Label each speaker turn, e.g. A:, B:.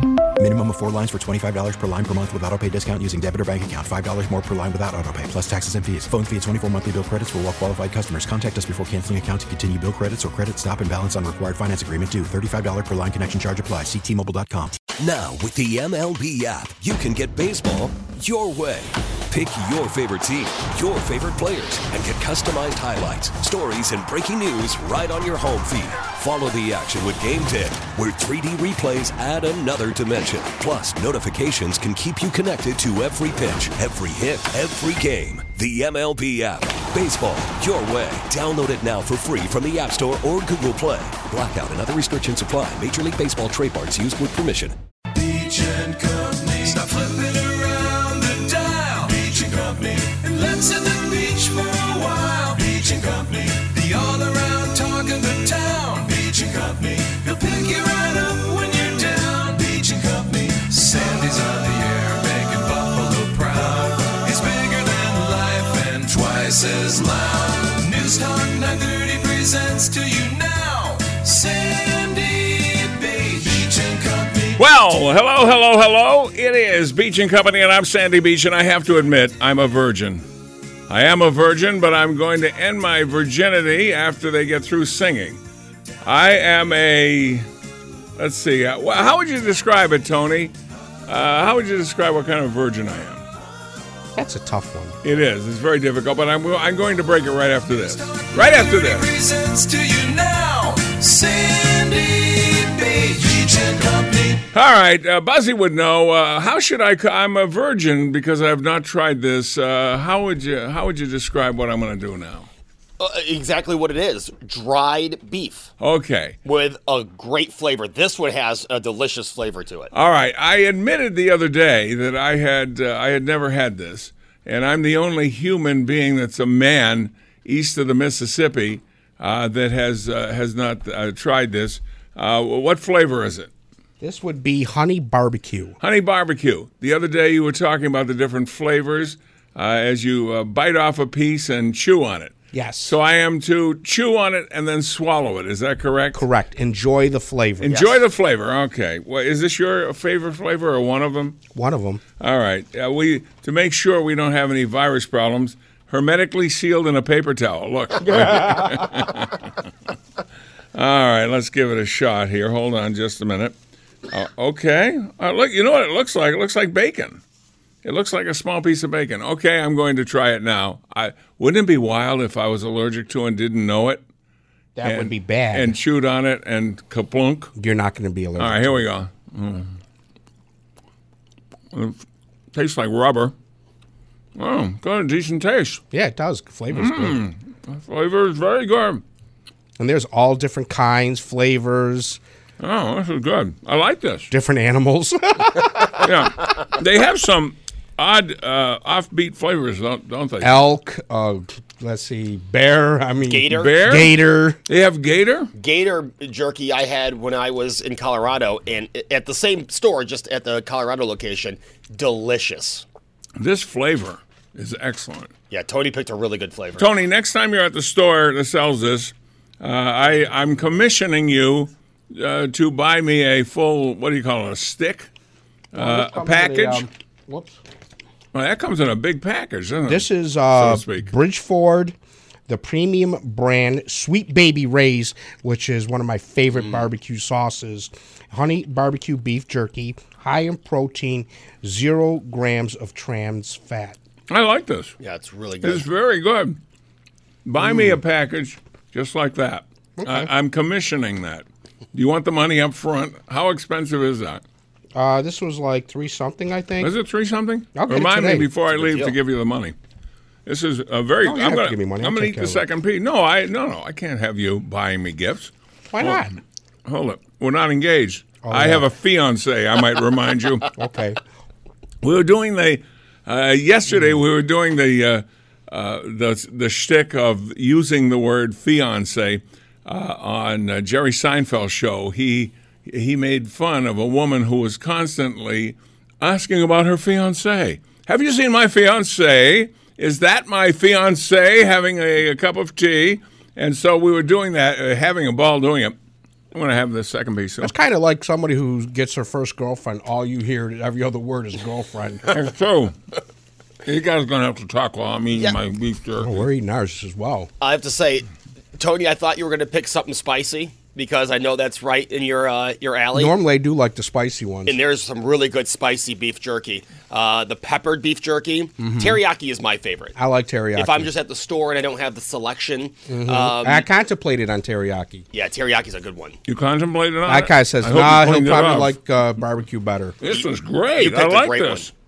A: Minimum of four lines for $25 per line per month with auto pay discount using debit or bank account. $5 more per line without auto pay, plus taxes and fees. Phone fee at 24 monthly bill credits for all well qualified customers. Contact us before canceling account to continue bill credits or credit stop and balance on required finance agreement due. $35 per line connection charge apply. Ctmobile.com.
B: Now, with the MLB app, you can get baseball your way. Pick your favorite team, your favorite players, and get customized highlights, stories, and breaking news right on your home feed. Follow the action with Game Day, where 3D replays add another dimension. Plus, notifications can keep you connected to every pitch, every hit, every game. The MLB app. Baseball, your way. Download it now for free from the App Store or Google Play. Blackout and other restrictions apply. Major League Baseball trademarks used with permission.
C: As loud. News Talk 930 presents to you now. Sandy Beach. Beach and Company.
D: Well, hello, hello, hello. It is Beach and Company, and I'm Sandy Beach, and I have to admit, I'm a virgin. I am a virgin, but I'm going to end my virginity after they get through singing. I am a. Let's see. uh, How would you describe it, Tony? Uh, how would you describe what kind of virgin I am?
E: That's a tough one.
D: It is. It's very difficult, but I'm, I'm going to break it right after this. Right after this.
C: Presents to you now. Sandy Beach. Beach and Company.
D: All right, uh, Buzzy would know. Uh, how should I? I'm a virgin because I have not tried this. Uh, how would you? How would you describe what I'm going to do now?
F: Uh, exactly what it is dried beef
D: Okay.
F: with a great flavor. This one has a delicious flavor to it.
D: All right. I admitted the other day that I had uh, I had never had this, and I'm the only human being that's a man east of the Mississippi uh, that has uh, has not uh, tried this. Uh, what flavor is it?
E: This would be honey barbecue.
D: Honey barbecue. The other day you were talking about the different flavors uh, as you uh, bite off a piece and chew on it.
E: Yes.
D: So I am to chew on it and then swallow it. Is that correct?
E: Correct. Enjoy the flavor.
D: Enjoy the flavor. Okay. Well, is this your favorite flavor or one of them?
E: One of them.
D: All right. Uh, we to make sure we don't have any virus problems. Hermetically sealed in a paper towel. Look. All right, let's give it a shot here. Hold on just a minute. Uh, okay. Uh, look, you know what it looks like? It looks like bacon. It looks like a small piece of bacon. Okay, I'm going to try it now. I wouldn't it be wild if I was allergic to and didn't know it
E: That
D: and-
E: would be bad.
D: and chewed on it and kaplunk.
E: You're not going to be allergic.
D: All right, here we go. Mm. It tastes like rubber. Oh, got a decent taste.
E: Yeah, it does. Flavor's good.
D: The flavor is very good.
E: And there's all different kinds, flavors,
D: Oh, this is good. I like this.
E: different animals.
D: Yeah, they have some odd, uh, offbeat flavors, don't, don't they?
E: Elk, uh, let's see, bear. I mean,
F: Gator?
D: Bear.
E: Gator.
D: They have gator.
F: Gator jerky I had when I was in Colorado and at the same store, just at the Colorado location. Delicious.
D: This flavor is excellent.
F: Yeah, Tony picked a really good flavor.
D: Tony, next time you're at the store that sells this, uh, I I'm commissioning you uh, to buy me a full. What do you call it? A stick? Uh, a package?
E: whoops.
D: Well, that comes in a big package, doesn't it?
E: This is uh,
D: to speak.
E: Bridgeford, the premium brand Sweet Baby Ray's, which is one of my favorite
D: Mm.
E: barbecue sauces. Honey barbecue beef jerky, high in protein, zero grams of trans fat.
D: I like this.
F: Yeah, it's really good.
D: It's very good. Buy me a package just like that. I, I'm commissioning that. Do you want the money up front? How expensive is that?
E: Uh, this was like three something, I think.
D: Is it three something?
E: I'll
D: Remind me before I leave to give you the money. This is a very.
E: No, you
D: I'm gonna,
E: give me money.
D: I'm
E: I'll
D: gonna eat the second piece. No, I no no. I can't have you buying me gifts.
E: Why not?
D: Hold up, We're not engaged.
E: Oh,
D: I
E: yeah.
D: have a fiance. I might remind you.
E: Okay.
D: We were doing the uh, yesterday. We were doing the uh, uh, the the shtick of using the word fiance uh, on uh, Jerry Seinfeld's show. He he made fun of a woman who was constantly asking about her fiance. Have you seen my fiance? Is that my fiance having a, a cup of tea? And so we were doing that, uh, having a ball doing it. I'm going to have the second piece. So.
E: It's kind of like somebody who gets her first girlfriend. All you hear, every other word is girlfriend.
D: It's true. You guys are going to have to talk while I'm eating
F: Yeah.
D: my beef jerky.
E: Oh, we're eating ours as well.
F: I have to say, Tony, I thought you were going to pick something spicy because I know that's right in your uh, your alley.
E: Normally, I do like the spicy ones.
F: and there's some really good spicy beef jerky. Uh, the peppered beef jerky, teriyaki is my favorite.
E: I like teriyaki.
F: If I'm just at the store and I don't have the selection,
E: Mhm.
F: um,
E: I contemplated on teriyaki.
F: yeah, teriyaki's a good one.
D: You contemplated on
E: I
D: it?
E: kind of says,
D: I
E: nah, he'll probably like uh, barbecue better.
D: This was
F: You
D: great.
F: picked
D: I
F: a
D: like
F: great
D: this.